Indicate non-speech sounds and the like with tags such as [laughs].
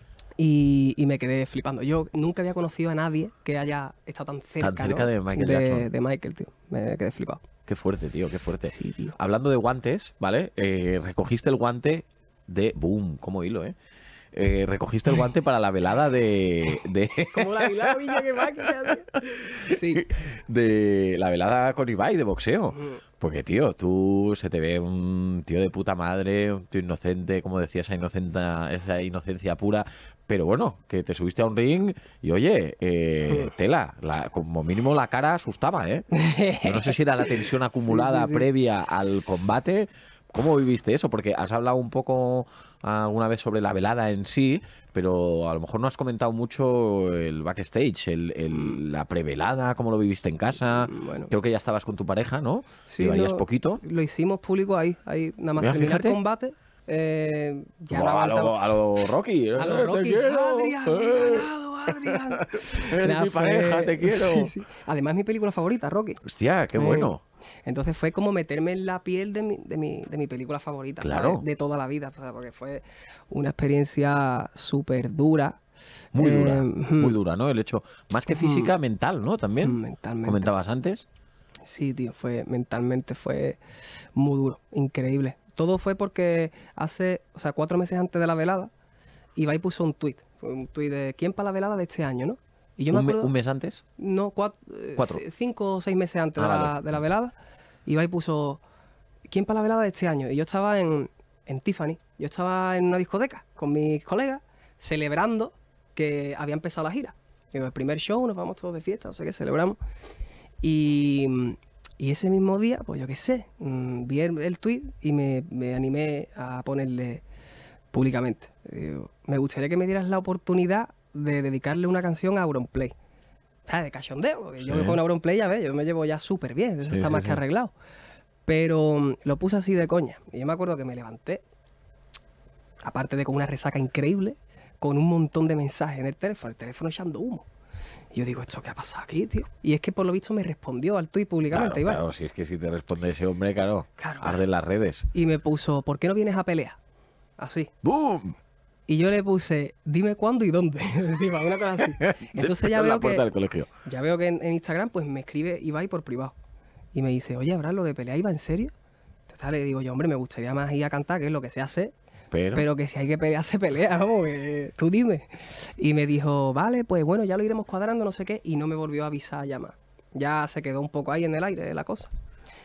Y, y me quedé flipando. Yo nunca había conocido a nadie que haya estado tan cerca, cerca ¿no? de Michael de, Jackson. de Michael, tío. Me quedé flipado. Qué fuerte, tío, qué fuerte. Sí, tío. Hablando de guantes, ¿vale? Eh, recogiste el guante de... ¡Boom! Como hilo, ¿eh? Eh, recogiste el guante para la velada de, de, [laughs] Como la Pilar [laughs] Villa que máquina, tío. Sí. de la velada con Ibai de boxeo. Ujú. Porque, tío, tú se te ve un tío de puta madre, un tío inocente, como decía, esa, inocenta, esa inocencia pura. Pero bueno, que te subiste a un ring y, oye, eh, [laughs] tela, la- como mínimo la cara asustaba, ¿eh? Yo no sé si era la tensión [laughs] acumulada sí, sí. previa al combate. ¿Cómo viviste eso? Porque has hablado un poco alguna vez sobre la velada en sí, pero a lo mejor no has comentado mucho el backstage, el, el- la prevelada, cómo lo viviste en casa. Mm, Bueno. Creo que ya estabas con tu pareja, ¿no? Sí, Llevarías poquito. Lo hicimos público ahí, ahí nada más Mira, terminar el combate. Eh, ya no a, lo, a lo Rocky. [laughs] A eh, los te Rocky. quiero, Adrián, me he eh, ganado, Adrián. [laughs] eres Nada, mi fue- pareja, te [laughs] quiero. Sí, sí. Además, mi película favorita, Rocky. Hostia, qué Eh, bueno. Entonces fue como meterme en la piel de mi, de mi, de mi película favorita. De toda la vida, porque fue una experiencia súper dura. Muy dura, muy dura, ¿no? El hecho, más que física, mental, ¿no? También. Mentalmente. Comentabas antes. Sí, tío, fue mentalmente fue muy duro, increíble. Todo fue porque hace, o sea, cuatro meses antes de la velada, Ibai puso un tuit, un tuit de ¿quién para la velada de este año, no? Y yo me un, me- acuerdo, un mes antes. no, eh, Cuatro. cinco o seis meses antes Ah, de, la, vale. de la velada, Ibai puso ¿quién para la velada de este año? Y yo estaba en, en Tiffany, yo estaba en una discoteca con mis colegas celebrando que había empezado la gira. En el primer show nos vamos todos de fiesta, no sé qué, celebramos. Y, y ese mismo día, pues yo qué sé, mm, vi el, el tweet y me, me animé a ponerle públicamente. Digo, me gustaría que me dieras la oportunidad de dedicarle una canción a Auronplay. ¿Sabes? De cachondeo, porque yo Sí. con Auronplay ya ves, yo me llevo ya súper bien, eso Sí, está sí, más sí. que arreglado. Pero mm, lo puse así de coña. Y yo me acuerdo que me levanté, aparte de con una resaca increíble, con un montón de mensajes en el teléfono, el teléfono echando humo. Y yo digo, ¿esto qué ha pasado aquí, tío? Y es que por lo visto me respondió al tuit públicamente, Claro, Iván. claro, si es que si te responde ese hombre, claro, Claro, arden las redes. Y me puso, ¿por qué no vienes a pelear? Así. ¡Boom! Y yo le puse, dime cuándo y dónde. [laughs] Encima, una cosa así. [laughs] Entonces ya veo que, ya veo que en, en Instagram pues me escribe Ibai por privado. Y me dice, oye, ¿habrá lo de pelear Ibai en serio? Entonces le digo yo, hombre, me gustaría más ir a cantar, que es lo que se hace. Pero, Pero que si hay que pelear, se pelea, vamos, que tú dime. Y me dijo, vale, pues bueno, ya lo iremos cuadrando, no sé qué. Y no me volvió a avisar ya más. Ya se quedó un poco ahí en el aire la cosa.